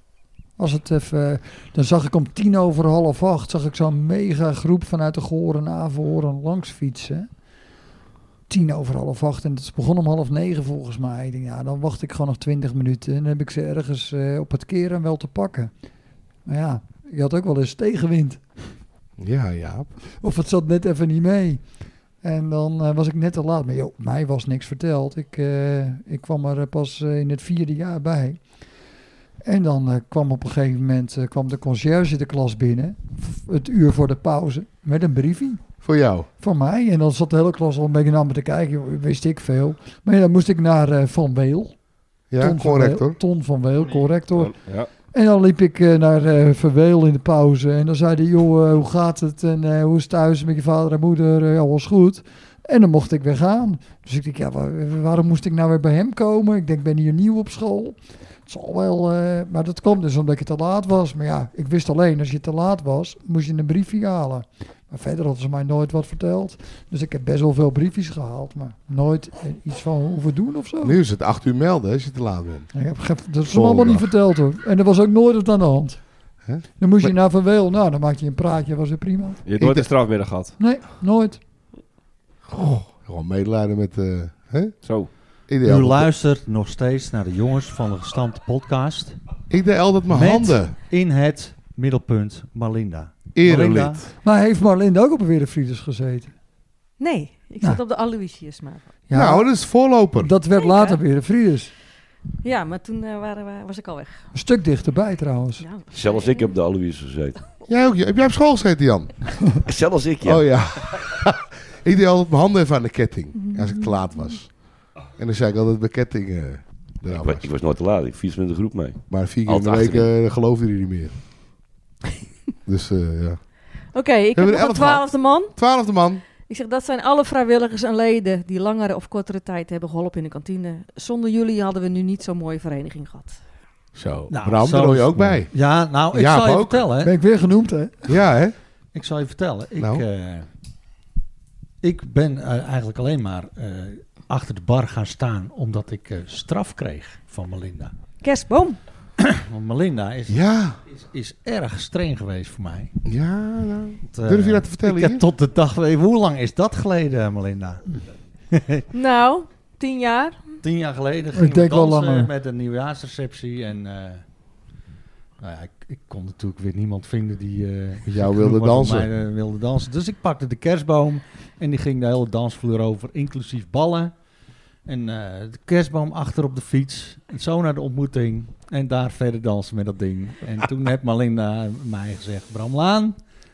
Als het even, eh, dan zag ik om tien over half acht... zag ik zo'n mega groep vanuit de Goren, Averhoorn langs fietsen. Tien over half acht. En het begon om half negen volgens mij. Ik denk, ja, dan wacht ik gewoon nog twintig minuten. En dan heb ik ze ergens eh, op het keren wel te pakken. Maar ja, je had ook wel eens tegenwind. Ja, Jaap. Of het zat net even niet mee. En dan eh, was ik net te laat. Maar joh, mij was niks verteld. Ik, eh, ik kwam er eh, pas eh, in het vierde jaar bij. En dan eh, kwam op een gegeven moment eh, kwam de conciërge de klas binnen. f- Het uur voor de pauze. Met een briefie Voor jou. voor mij. En dan zat de hele klas al een beetje naar me te kijken. Joh, wist ik veel. Maar ja, dan moest ik naar eh, Van Weel. Ja, Ton correct van Weel, hoor. Ton van Weel, corrector. Ja. En dan liep ik eh, naar eh Verweel in de pauze. En dan zei hij, joh, eh, hoe gaat het? En eh, hoe is het thuis met je vader en moeder? Eh, ja, was goed. En dan mocht ik weer gaan. Dus ik denk, ja, waar- waarom moest ik nou weer bij hem komen? Ik denk, ik ben hier nieuw op school. Het zal wel, eh, maar dat komt dus omdat je te laat was. Maar ja, ik wist alleen, als je te laat was, moest je een briefje halen. Maar verder hadden ze mij nooit wat verteld. Dus ik heb best wel veel briefjes gehaald, maar nooit eh, iets van hoeven doen of zo. Nu is het acht uur melden als je te laat bent. Ik heb, ge- dat is me Volgende allemaal niet dag. verteld hoor. En er was ook nooit wat aan de hand. Hè? Dan moest je Maar- naar Van Weel. Nou, dan maak je een praatje, was het prima. Je hebt nooit dacht- een strafmiddag gehad. Nee, nooit. Gewoon medelijden met... eh hè? Zo. Ik, deed U altijd, luistert nog steeds naar de jongens van de gestampte podcast. ik deed altijd mijn Met- handen. In het middelpunt Malinda. Malinda, Erelid. Maar heeft Marlinde ook op een Wereldvrienders gezeten? Nee, ik Nou. zat op de Aloysius maar. Ja, Nou, dat is voorloper. dat werd Leuk, hè? later Wereldvrienders. Ja, maar toen eh, waren we, was ik al weg. Een stuk dichterbij trouwens. Ja. Zelfs ik heb op de Aloïs gezeten. Jij ook, heb jij op school gezeten, Jan? Zelfs ik, ja. Oh ja. ik deed altijd mijn handen even aan de ketting. Als ik te laat was. En dan zei ik altijd mijn ketting eh ik, eraan wa- was. ik was nooit te laat. Ik fiets met de groep mee. Maar vier keer in de Altijd week eh, geloofde hij niet meer. dus eh ja. Oké, Hebben ik heb we nog elf een twaalfde man. Twaalfde man. Ik zeg, dat zijn alle vrijwilligers en leden die langere of kortere tijd hebben geholpen in de kantine. Zonder jullie hadden we nu niet zo'n mooie vereniging gehad. Zo. Nou, Bram, zo daar hoor is je het ook mooi. bij. Ja, nou, ik Jaap zal je ook. vertellen. Ben ik weer genoemd, hè? Ja, hè? Ik zal je vertellen. Ik, Nou. eh, ik ben eh, eigenlijk alleen maar eh, achter de bar gaan staan omdat ik eh, straf kreeg van Melinda. Kerstboom. Want Melinda is, Ja. is, is erg streng geweest voor mij. Ja, ja. Want, eh, Durf je dat te vertellen Ik heb hier? tot de dag... Hoe lang is dat geleden, Melinda? Nou, tien jaar. Tien jaar geleden gingen denk we wel dansen langer. met een nieuwjaarsreceptie. En eh, nou ja, ik, ik kon natuurlijk weer niemand vinden die... eh, Met jou genoeg wilde was om dansen. mij, eh, wilde dansen. Dus ik pakte de kerstboom en die ging de hele dansvloer over, inclusief ballen. En eh, de kerstboom achter op de fiets. En zo naar de ontmoeting. En daar verder dansen met dat ding. En toen heeft Malinda mij gezegd, Bram Laan,